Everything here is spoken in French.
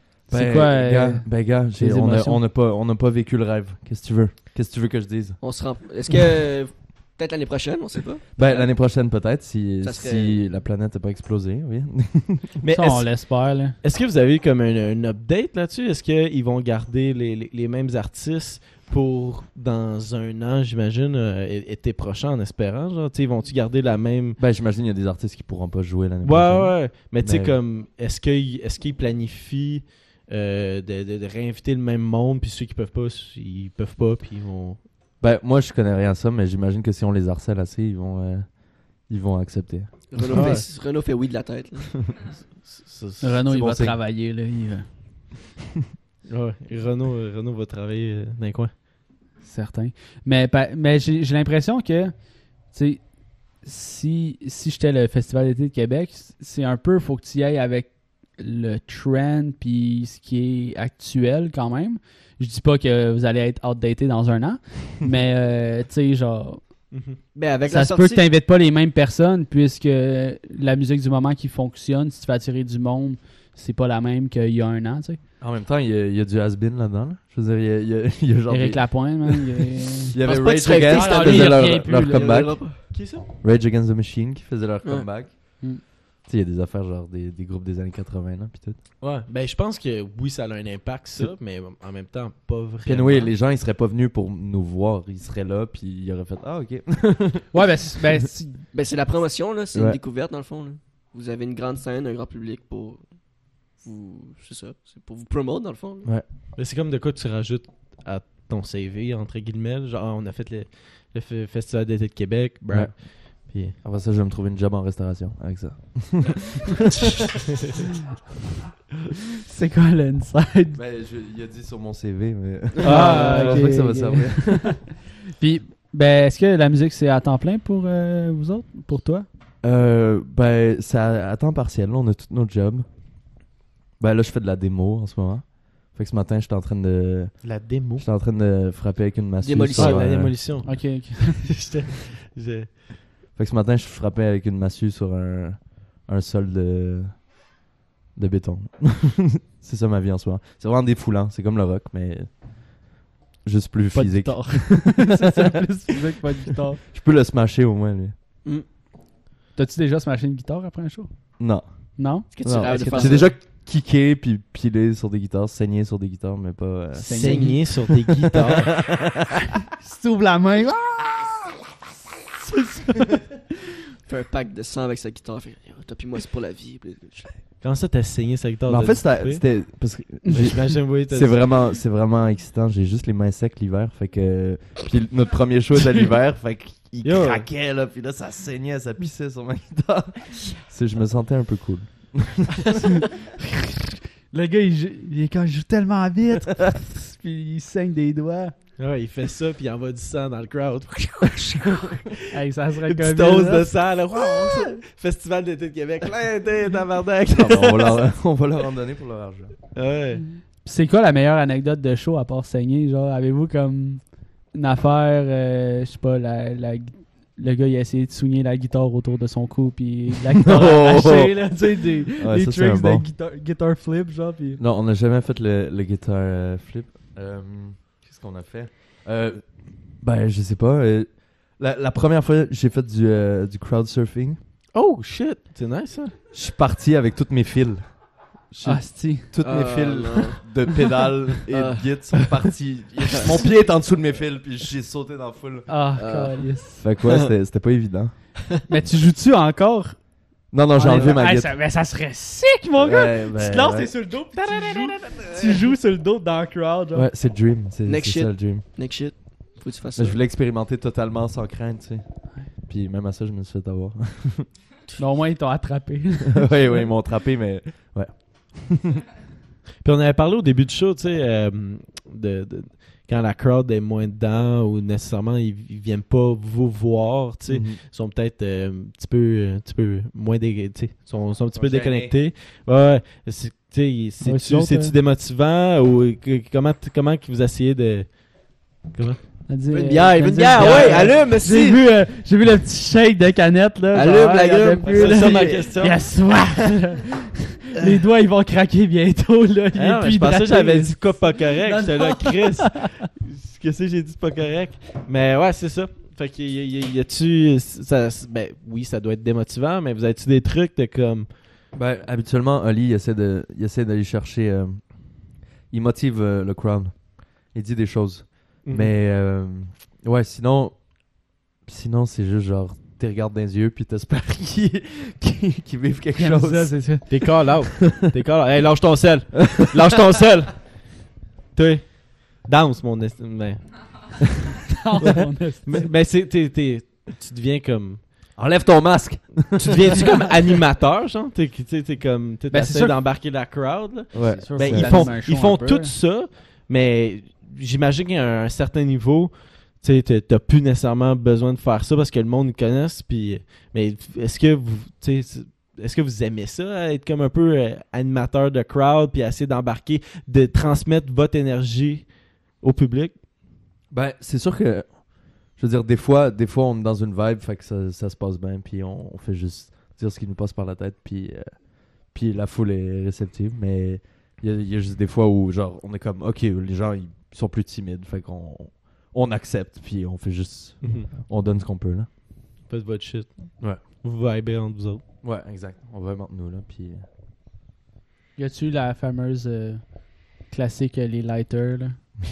c'est Ben, quoi euh, gars, ben, gars, j'ai- les on a- émotions? on n'a pas, on n'a pas vécu le rêve. Qu'est-ce que tu veux? Qu'est-ce que tu veux que je dise? On se rend. Est-ce que. Peut-être l'année prochaine, on sait pas. Ben, l'année prochaine, peut-être, si, Ça serait- si la planète n'a pas explosé, oui. Mais ça, on est-ce l'espère là. est-ce que vous avez eu comme un, un update là-dessus? Est-ce qu'ils vont garder les, les- les mêmes artistes pour dans un an, j'imagine, euh, é- été prochain en espérant? Genre, tu sais, vont-ils garder la même. ben, j'imagine qu'il y a des artistes qui pourront pas jouer l'année Ouais, prochaine. ouais. Mais tu sais, Ben, Mais- comme, est-ce qu'ils est qu'ils planifient euh, de, de- de réinviter le même monde, puis ceux qui peuvent pas, ils peuvent pas, puis ils vont. Ben, moi, je connais rien à ça, mais j'imagine que si on les harcèle assez, ils vont, euh, ils vont accepter. Renaud, Ouais. fait, Renaud fait oui de la tête. là. c'est- c'est- Renaud, c'est il bon va signe. travailler là, il va- Ouais, Renaud, euh, Renaud va travailler euh, dans un coin. certain. Mais pa- mais j'ai j'ai l'impression que tu sais si si j'étais le Festival d'été de Québec, c'est un peu faut que tu y ailles avec le trend puis ce qui est actuel quand même. Je dis pas que vous allez être outdated dans un an, mais euh, tu sais genre Ben, avec ça la se peut sortie. que t'invites pas les mêmes personnes puisque la musique du moment qui fonctionne, si tu vas attirer du monde, c'est pas la même qu'il y a un an, tu sais. En même temps, il y a, il y a du has-been là-dedans. là. Je veux dire, il y a, il y a- il y a genre. Eric des- Lapointe, man, il est- Il y avait pense pas que Rage tu serais Against invité, qui lui, faisait hein, il revient leur, plus, leur là, il comeback. reviendra pas. Qui ça? Rage Against the Machine qui faisait leur Ouais. comeback. Mm. Tu sais, il y a des affaires genre des, des groupes des années 80 là, puis tout. Ouais, ben je pense que oui, ça a un impact, ça, mais en même temps, pas vraiment. Puis anyway, les gens, ils seraient pas venus pour nous voir. Ils seraient là, puis ils auraient fait Ah, ok. Ouais, ben, c'est- ben, c'est- Ben, c'est la promotion, là. C'est une Ouais. découverte, dans le fond. là. Vous avez une grande scène, un grand public pour vous. C'est ça. C'est pour vous promote, dans le fond. là. Mais c'est comme de quoi tu rajoutes à ton CV, entre guillemets. Genre, on a fait le, le fe- Festival d'été de Québec. bruh. Ouais. Puis, Après ça, je vais me trouver une job en restauration avec ça. c'est quoi l'inside Ben, je, il a dit sur mon CV, mais. Ah, Je pense ok, pas que ça va ok. servir. Puis, ben, est-ce que la musique, c'est à temps plein pour euh, vous autres, pour toi? Euh, ben, c'est à, à temps partiel. Là, on a tous nos jobs. Ben, là, je fais de la démo en ce moment. Fait que ce matin, j'étais en train de. la démo. J'étais en train de frapper avec une massue. Démolition. sur, Ah, la euh, démolition. OK, OK. J'étais- j'ai- Fait que ce matin, je frappais avec une massue sur un, un sol de, de béton. c'est ça ma vie en ce moment. C'est vraiment défoulant. C'est comme le rock, mais juste plus Pas de physique. guitare. c'est ça, plus physique, pas de guitare. Je peux le smasher au moins, lui. T'as-tu déjà smashé une guitare après un show? Non. Non? Est-ce que tu Non, rêves parce de que faire J'ai ça? déjà kické, puis pilé sur des guitares, saigné sur des guitares, mais pas... euh, Saigner sur des guitares. Si t'ouvres la main, ah! fait un pack de sang avec sa guitare. Fait, Yo, toi pis moi, c'est pour la vie. Puis là, je- Comment ça, t'as saigné sa guitare? Mais en T'as fait, dû c'était- couper? c'était... Parce que Ben, j'ai- J'imagine, oui. t'as C'est dû- vraiment, c'est vraiment excitant. J'ai juste les mains secs l'hiver, fait que puis notre premier show était l'hiver, fait qu'il Yo. craquait là, puis là ça saignait, ça pissait sur ma guitare. C'est- je me sentais un peu cool. Le gars, il, joue- il est quand il joue tellement vite, puis il saigne des doigts. Ouais, il fait ça, puis il envoie du sang dans le crowd. Hey, ça serait Une comme petite dose hein. de sang, là. Wow! Festival d'été de Québec. Plein de tabarnak. Ah ben, on, va leur, on va leur en donner pour leur argent. Ouais. C'est quoi la meilleure anecdote de show à part saigner? Genre, avez-vous comme une affaire, euh, je sais pas, la, la- le gars il a essayé de soigner la guitare autour de son cou, puis la guitare a lâché, là, tu sais, des, Oh! Ouais, des ça, c'est un tricks bon. de guitar, guitar flip, genre, puis. Non, on n'a jamais fait le, le guitar euh, flip. Euh, Qu'est-ce qu'on a fait Euh, Ben je sais pas. euh, la, la première fois j'ai fait du euh, du crowd surfing. Oh shit, c'est nice ça. Je suis parti avec toutes mes fils. Ah, J'ai- Asti. Toutes mes Ah, fils non. de pédales et Ah. de guides sont partis. Mon pied est en dessous de mes fils, puis j'ai sauté dans la foule. Ah, Ah. câlisse. Fait quoi, c'était c'était pas évident. Mais tu joues-tu encore? Non, non, j'ai Ah, enlevé ben, ma hey, guide. ça, mais ça serait sick, mon gars! Ouais, ben, tu te lances, ouais. t'es sur le dos, pis tu joues, tu joues sur le dos dans le crowd. genre. Ouais, c'est le dream. C'est Next c'est shit. ça le dream. Next shit. Faut que tu fasses ça. Mais je voulais expérimenter totalement sans crainte, tu sais. Puis même à ça, je me suis fait avoir. Mais au moins, ils t'ont attrapé. oui, oui, ils m'ont attrapé, mais. Puis on avait parlé au début du show, tu sais, euh, de, de- quand la crowd est moins dedans ou nécessairement ils, ils viennent pas vous voir, tu sais, Mm. Mhm. ils sont peut-être euh, un petit peu, un petit peu moins dé- tu sais, sont, sont un petit Sont peu gênés. déconnectés. Ouais, c'est- tu sais, c'est-tu Ouais, sinon, c'est-tu t'as- démotivant ou que- comment comment que vous essayez de comment Il euh, veut une bière, il veut une bière, ouais, allume, J'ai merci! vu, euh, j'ai vu le petit shake de canette, là. Allume, genre, la il y en a gueule. plus, là. C'est ça, ma question. Il a soif. Les doigts, ils vont craquer bientôt, là. Il est plus Ah je pensais que hydraté. j'avais dit quoi pas correct, Non, j'étais là Chris. Qu'est-ce que j'ai dit de pas correct Mais ouais, c'est ça. Fait que y, y- y- y a-tu ça ben oui, ça doit être démotivant, mais vous avez-tu des trucs de comme Ben, habituellement, Oli, il essaie de- il essaie d'aller chercher. euh, il motive euh, le crowd. Il dit des choses. Mm. Mhm. Mais, euh, ouais, sinon. Sinon, c'est juste genre. Tu regardes dans les yeux, puis t'espères qu'ils qu'ils- qu'ils vivent quelque J'aime ça, chose. c'est ça. T'es call out. T'es call out. Hey, lâche ton sel. Lâche ton sel. T'es. Danse, mon est... Mais, Oh, mon esti. mais, mais c'est. t'es- t'es- tu deviens comme. Enlève ton masque! Tu deviens-tu comme animateur, genre? T'es, tu sais, t'es comme. T'es Ben, c'est sûr. d'embarquer la crowd, là. Ouais. C'est sûr, Ben, faut ils que font, t'animes un show ils font un peu. tout ça, mais j'imagine qu'à un certain niveau, tu sais, t'as- t'as plus nécessairement besoin de faire ça parce que le monde ils connaissent. Puis, mais est-ce que vous, tu sais, c'est- est-ce que vous aimez ça, être comme un peu euh, animateur de crowd, puis essayer d'embarquer, de transmettre votre énergie au public? Ben, c'est sûr que. Je veux dire, des fois, des fois, on est dans une vibe, fait que ça, ça se passe bien, puis on, on fait juste dire ce qui nous passe par la tête, puis, euh, puis la foule est réceptive. Mais il y a- il y, a juste des fois où, genre, on est comme, ok, les gens, ils sont plus timides, fait qu'on on accepte, puis on fait juste. On donne ce qu'on peut, là. Mm-hmm. Faites votre shit. Ouais. Vous vibez entre vous autres. Ouais, exact. On va entre nous, là, puis. euh. Y a-tu la fameuse euh, classique, euh, les lighters, là?